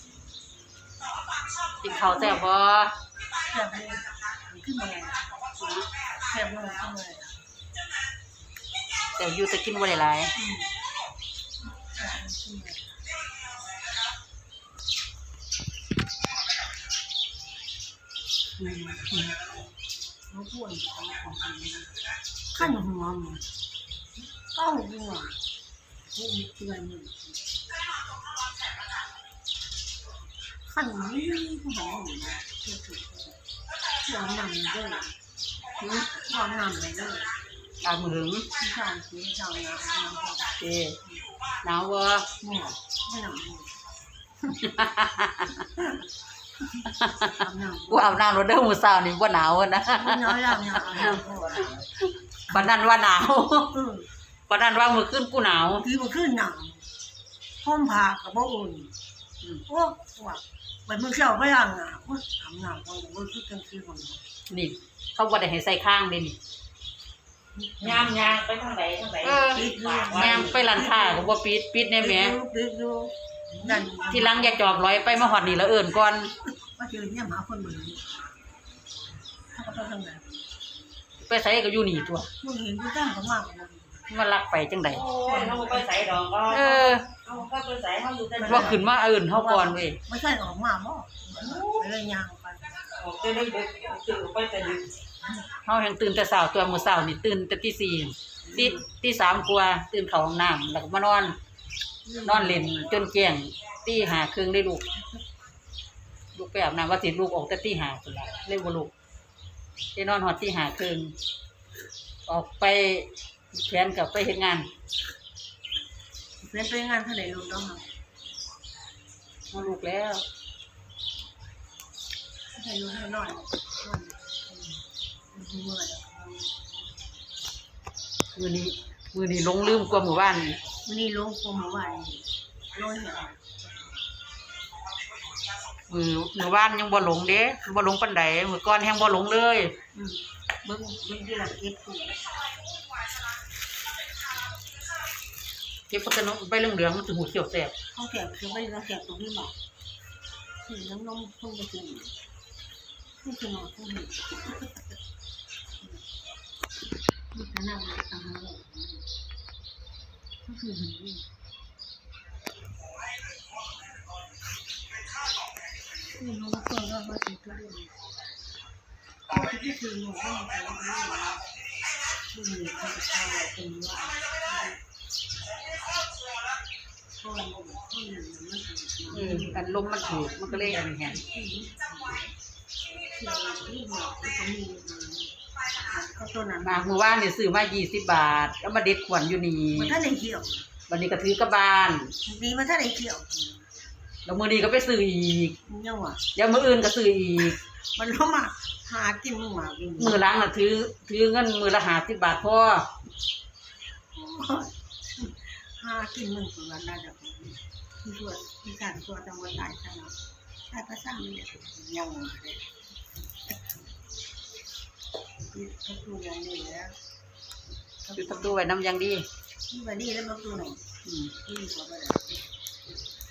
กินข้าวแซ่บบ่แซ่บเลยขึ้นมาแซ่บเลยขึ้นมาเลยแต่อยู่แต่กินบ่ได้หลายอืมแซ่บเลยขึ้นมาอืมน้องอ้วนของของจริงขั้นหัวมันก้าหัว โอ้ยเตือนนี่ขั้นนี้ผู้หญิงนะเชื่อถือเชื่อนำด้วยหือเชื่อนำไปด้วยตามหึงที่ชาวที่ชาวนาน้ำพอเด้หนาวบ่หม้อไม่หนำหม้อน้ำกูอาบน้ำแล้วเด้อมื้อเช้านี่บ่หนาวอะนะไม่น้อยแล้วเนี่ยน้ำพอบัดนั้นว่าหนาว เออบัดนั้นว่ามื้อคืนกูหนาวพี่มันขึ้นหนาวห้องผ่ากับบ่อุ่นอืมโอ้ว่ามันมึงเช้าไม่ล้างหน้าโอ้ทำหน้าพอมันคือกันคือของนี่ เขาบ่ได้ให้ใส่ข้างเด้นี่ยามยางไปทางไหนทางไหนเออย่างไปร้านค้าก็บ่ปิดปิดแน่แหมปิดอยู่ดันทีหลังอย่าจอบร้อยไปมาฮอดนี่แล้วเอิ้นก่อนว่าเจอเนี่ยหมาคนเหมือนถ้าก็ต้องทำไงไปไสก็อยู่นี่ตัวมึงเห็นกูจ้างเขามากเลย มันลักไปจังได๋โอ้ยเขาบ่ไปใส่ดอกก็เออเขาก็ไปใส่เขาอยู่แต่ว่าขึ้นมาเอิ้นเฮาก่อนเว้ยไม่ใช่ออกมาบ่ไปเลยยางไปออกแต่เด็กๆตื่นไปแต่ดึกเฮาแฮงตื่นแต่เช้าตัวมื้อเช้านี่ตื่นแต่ตีสี่ตีตีสามกว่าตื่นเข้าห้องน้ำแล้วก็มานอน นอนเล่นจนแจ้งตีห้าครึ่งได้ลูก ลูกไปอาบน้ำว่าสิลูกออกแต่ตีห้าพุ่นล่ะเล่นบ่ลูกได้นอนฮอดตีห้าครึ่งออกไป แขนกับไปเฮ็ดงานเล่นไปงานเท่าไหร่ลูกต้องมาลูกแล้วให้ลูกให้นอนนอนเมื่อยมื้อนี้มื้อนี้หลงลืมกว่าหมู่บ้านนี่วันนี้ลงกรมเมื่อวานลงเหรอมือหมู่บ้านยังบ่หลงเด้บ่หลงปานใดมื้อก่อนแฮงบ่หลงเลยอืม เบิ่งเบิ่งที่ละเก็บกูเก็บพักนมไปเหลืองๆมันสิหูเขียวแซ่บเขาแกะคือไม่ได้แกะตรงนี้หรอกถึงน้ำนมพุ่งไปถึงนี่คือหมอพุ่งนี่นี่ขนาดนี้ต่างหากก็คือเห็นนี่นี่น้องก็เล่าว่าถึงตัวเองที่คือหนูก็มาไปว่านี่นี่เขาจะเข้าเป็นว่าพ่อหนูพ่อหนูมันถึง อืมอันลมมันถูกมันก็เลยอันแห้งก็ตัวนั้นมากหมู่บ้านนี่ซื้อมา20บาท แล้วมาเด็ดขวัญอยู่นี่มันถ้าไหนเกี่ยววันนี้ก็ถือกลับบ้านดีมันถ้าไหนเกี่ยวแล้วมื้อนี้ก็ไปซื้ออีกเนี่ยว่ะเดี๋ยวมื้ออื่นก็ซื้ออีก มันเข้ามา หากินมึงมากินมื้อหลังน่ะถือ ถือเงินมื้อละ50บาทพอหากินมึงตัวนั้นได้แบบที่ตัวที่การตัวจังหวัดไหนใช่ไหมใช่ภาษาเนี่ยยังเลยที่ตัวอย่างนี้แล้วปิดประตูไว้นำอย่างดีที่วันนี้แล้วมาตัวไหนอืมที่ตัวอะไร